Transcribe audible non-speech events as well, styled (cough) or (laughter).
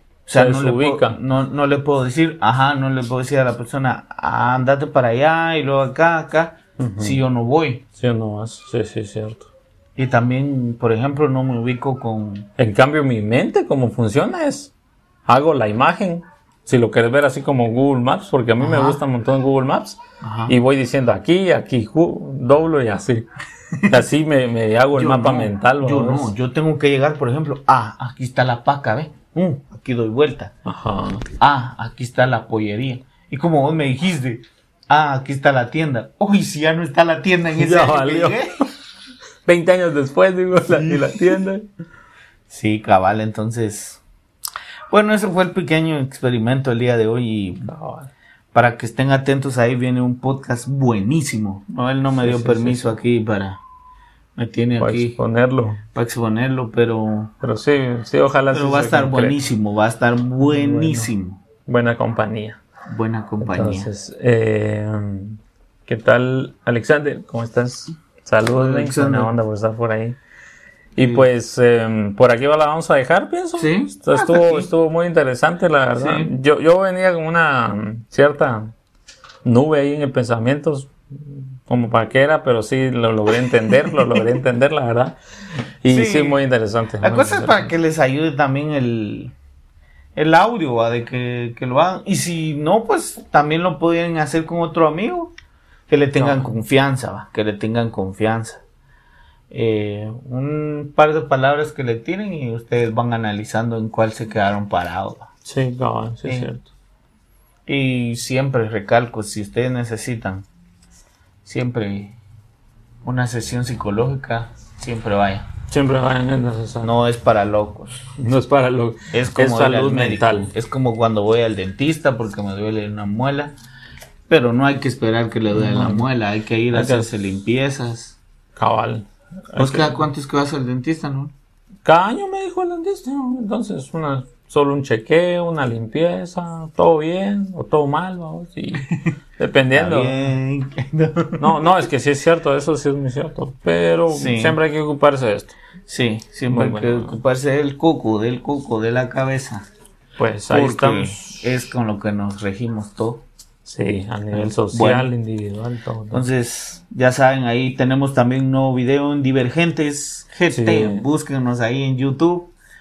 O sea, Se no le, desubica. puedo, no, no le puedo decir, ajá, no le puedo decir a la persona, "Ah, andate para allá y luego acá, acá, si yo no voy. Sí, no más. Sí, sí, es cierto. Y también, por ejemplo, no me ubico con... En cambio, mi mente, como funciona es, hago la imagen. Si lo quieres ver así como Google Maps, porque a mí me Ajá. gusta un montón Google Maps, Ajá. y voy diciendo aquí, aquí, ju- doblo y (laughs) así. Así me, me hago el Yo mapa no, mental. Yo ¿verdad? no, yo tengo que llegar, por ejemplo, ah, aquí está la paca, ve, Mm, aquí doy vuelta, Ajá. ah, aquí está la pollería. Y como vos me dijiste, ah, aquí está la tienda. Uy, si ya no está la tienda en (laughs) ese Ya año que valió. llegué. 20 años después, digo, la, y la (laughs) tienda. Sí, cabal, entonces. Bueno, ese fue el pequeño experimento el día de hoy y Cabal. para que estén atentos ahí viene un podcast buenísimo. No, él no me Sí, dio sí, permiso aquí para me tiene Para aquí exponerlo. para exponerlo, pero Pero sí, sí, ojalá pero sí va a se estar concrete. buenísimo, va a estar buenísimo. Buena compañía. Buena compañía. Entonces, eh, ¿qué tal, Alexander? ¿Cómo estás? Saludos, Alexander. Buena onda por estar por ahí. Y pues, eh, por aquí la vamos a dejar, pienso. Sí, Esto hasta Estuvo, aquí. estuvo muy interesante, la verdad. Sí. Yo, yo venía con una mm, cierta nube ahí en el pensamiento, como para qué era, pero sí lo logré entender, lo logré entender, la verdad. Y Sí. sí, muy interesante. La muy cosa es para interesante. que les ayude también el, el audio, ¿va? de que, que lo hagan. Y si no, pues también lo pueden hacer con otro amigo. Que le tengan Ajá. confianza, ¿va? que le tengan confianza. Eh, un par de palabras que le tiren y ustedes van analizando en cuál se quedaron parados. ¿va? Sí, cabal, sí, es Sí. cierto. Y siempre recalco, si ustedes necesitan siempre una sesión psicológica, siempre vaya. Siempre vayan en necesario. No es para locos. No es para lo Es como ir al salud médico. mental. Es como cuando voy al dentista porque me duele una muela. Pero no hay que esperar que le duele la muela, hay que ir a Hay que- hacerse limpiezas. Cabal. ¿Vos Ok. cada cuánto es que vas al dentista, no? Cada año me dijo el dentista. ¿no? Entonces, una, solo un chequeo, una limpieza, todo bien o todo mal, vamos. (laughs) Y dependiendo. Bien. (laughs) No, no, es que sí es cierto, eso sí es muy cierto. Pero Sí. siempre hay que ocuparse de esto. Sí, siempre Muy hay que bueno. ocuparse del cuco, del cuco, de la cabeza. Pues ahí Porque estamos. es con lo que nos regimos todo. Sí, a nivel social, individual, todo. ¿no? Entonces, ya saben, ahí tenemos también un nuevo video en Divergentes GT. Sí. Búsquenos ahí en YouTube.